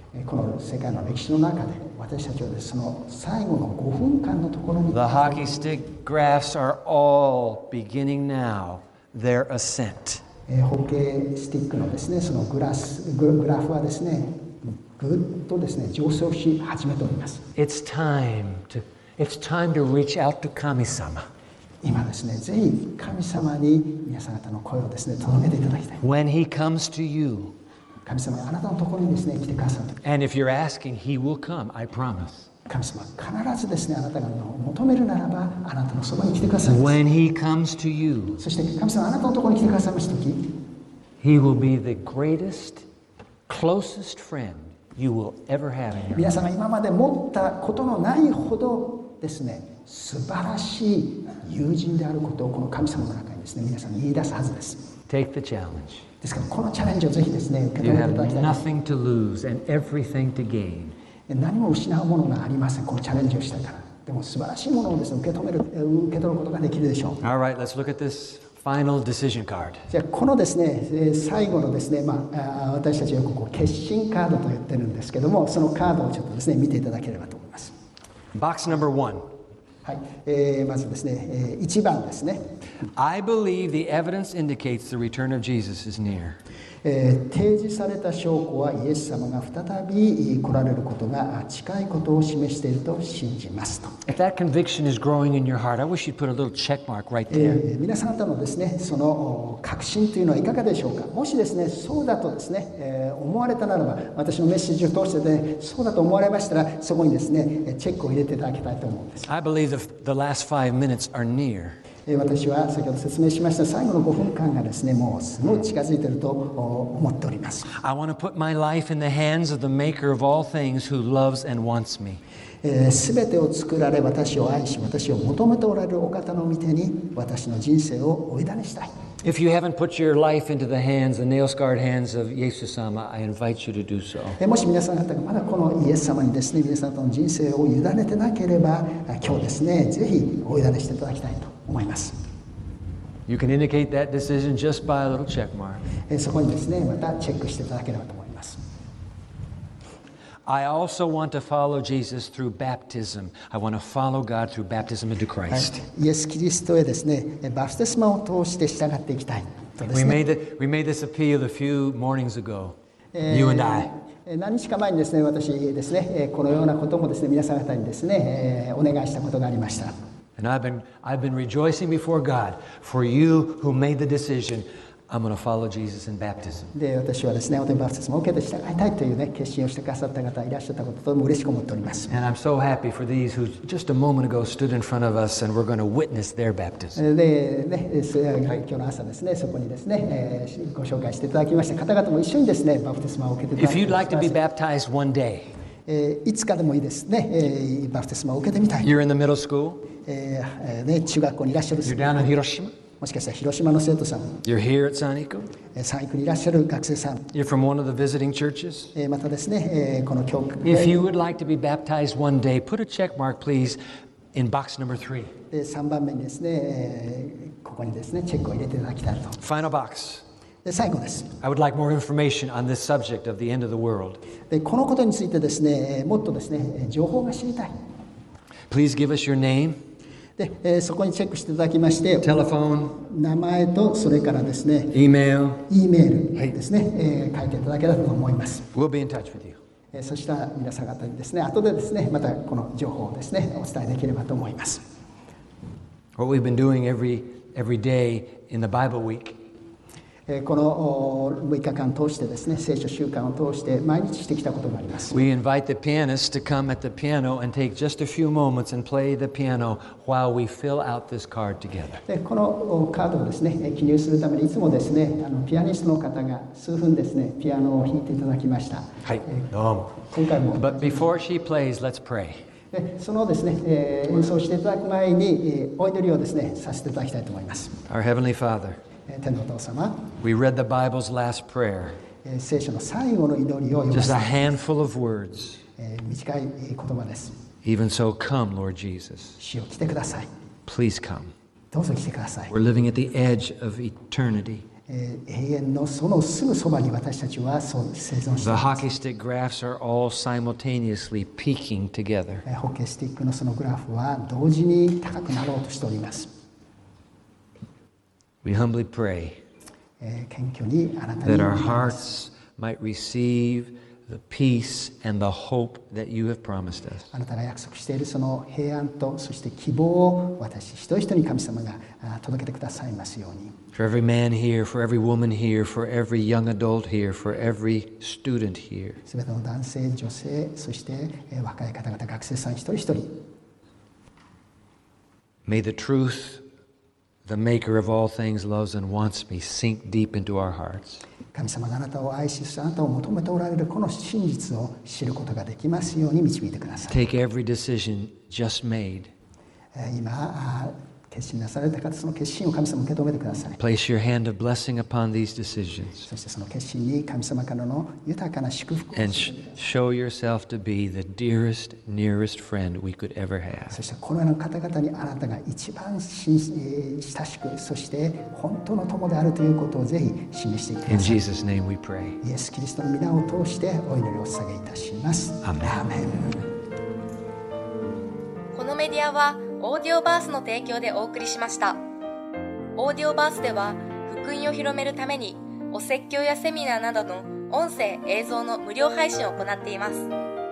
えーこの世界の歴史の中で私たちはですねその最後の5分間のところに The hockey stick graphs are all beginning now their ascent. えーホッケースティックのですねそのグラスググラフはですねぐっとですね上昇し始めております It's time to it's time to reach out to Kami-sama. 今ですねぜひ神様に皆さん方の声をですね届けていただきたい When he comes to you, 神様があなたのところにですね来てくださる時 and if you're asking, he will come, I promise. 神様は必ずですねあなたが求めるならばあなたのそばに来てくださいます When he comes to you, そして神様はあなたのところに来てくださいます時 he will be the greatest, closest friend you will ever have in your life. 皆さんが今まで持ったことのないほどですね素晴らしい友人であることをこの神様の中にですね皆さん言い出すはずです Take the challenge. ですからこのチャレンジをぜひですね受け You 止めてい have ただきたいです nothing to lose and everything to gain. 何も失うものがありませんこのチャレンジをしたからでも素晴らしいものをですね受け止めるえー受け取ることができるでしょう All right, let's look at this final decision card. じゃあこのですね、えー最後のですね、まあ、あー私たちはよくこう決心カードと言ってるんですけどもそのカードをちょっとですね見ていただければと思います、 Box number one. はいえーまずですね、え1番ですね、 I believe the evidence indicates the return of Jesus is near. えー提示された証拠はイエス様が再び来られることがあ近いことを示していると信じますと、 If that conviction is growing in your heart, I wish you'd put a little check mark right え there. ー皆さん方のですねそのお確信というのはいかがでしょうかもしですねそうだとですね、えー思われたならば私のメッセージを通してねそうだと思われましたらそこにですねえーチェックを入れていただきたいと思うんです I believe the, the last five minutes are near. えー私は先ほど説明しました最後の5分間がですねもうすごい近づいているとお思っております I want to put my life in the hands of the maker of all things who loves and wants me. えー全てを作られ私を愛し私を求めておられるお方の御手に私の人生をお委ねしたい If you haven't put your life into the hands, the nail scarred hands of Jesus Sama, I invite you to do so. えーもし皆さん方がまだこのイエス様にですね皆さんとの人生を委ねてなければあ今日ですねぜひお委ねしていただきたいと思います、 You can indicate that decision just by a little check mark. えーそこにですねまたチェックしていただければと思います I also want to follow Jesus through baptism. I want to follow God through baptism into はい Christ. イエス・キリストへですねえーバプテスマを通して従っていきたいとです We ね made, the, we made this appeal a few mornings ago, you and I. えー何日か前にですね私ですねえーこのようなこともですね皆さん方にですね、えーお願いしたことがありました And I've been, I've been rejoicing before God for you who made the decision I'm going to follow Jesus in baptism. で私はですねお手バプテスマを受けて従いたいというね決心をしてくださった方いらっしゃったこととても嬉しく思っております And I'm so happy for these who just a moment ago stood in front of us and we're going to witness their baptism. でねえーすはい今日の朝ですねそこにですね、えーご紹介していただきました方々も一緒にですねバプテスマを受けていた If だき you'd ま like し to た be baptized one day, えーいつかでもいいですね、えーバプテスマを受けてみたい、 you're in the middle school, えーえーね、中学校にいらっしゃる you're down in Hiroshima, もしかしたら広島の生徒さん、 you're here at San Eco, えー、三育にいらっしゃる学生さん you're from one of the visiting churches, えーまたですね、えーこの教会 If you would like to be baptized one day, put a check mark, please, in box number three. で3番目にですね、えーここにですねチェックを入れていただきたいと Final box. で最後です I would like more information on this subject of the end of the world. でこのことについてですねえーもっとですねえー情報が知りたい Please give us your name, で、えーそこにチェックしていただきまして telephone, 名前とそれからですね email. E メールですね、えー書いていただけたらと思います、 We'll be in touch with you. えーそしたら皆さん方にですね後でですねまたこの情報をですねお伝えできればと思います What we've been doing every, every day in the Bible week えーこの6日間通してですね聖書習慣を通して毎日してきたことがあります We invite the pianist to come at the piano and take just a few moments and play the piano while we fill out this card together. でこのおカードをですねえ記入するためにいつもですねあのピアニストの方が数分ですねピアノを弾いていただきました Hi. 今回も But before she plays, let's pray. でそのですね、えー演奏していただく前に、えーお祈りをですねさせていただきたいと思います、 Our Heavenly Father. えー天のお父様 We read the Bible's last prayer, えー聖書の最後の祈りを読ま just せ a た、 handful of words. えー短いえー言葉です Even so, come, Lord Jesus. 主を来てください Please come. どうぞ来てください We're living at the edge of eternity. えー永遠のそのすぐそばに私たちはそう生存してい The ます hockey stick graphs are all simultaneously peaking together. えーホッケースティックのそのグラフは同時に高くなろうとしております、 We humbly pray えー謙虚にあなたに that our hearts might receive the peace and the hope that you have promised us. あなたが約束しているその平安とそして希望を私一人一人に神様があー届けてくださいますように For every man here, for every woman here, for every young adult here, for every student here. すべての男性女性そしてえー若い方々学生さん一人一人 May the truth, the maker of all things, loves and wants me, sink deep into our hearts. 神様があなたを愛しそしてあなたを求めておられるこの真実を知ることができますように導いてください Take every decision just made, えー今あー決心なされた方その決心を神様受け止めてください place your hand of blessing upon these decisions, そしてその決心に神様からの豊かな祝福を and sh- show yourself to be the dearest, nearest friend we could ever そ have. してこのような方々にあなたが一番親しえー親しくそして本当の友であるということをぜひ示していきま In すイ Jesus' name we pray. エス・キリストの皆を通してお祈りをお捧げいたします。アーメンーメンこのメディアはオーディオバースの提供でお送りしました。オーディオバースでは福音を広めるためにお説教やセミナーなどの音声映像の無料配信を行っています。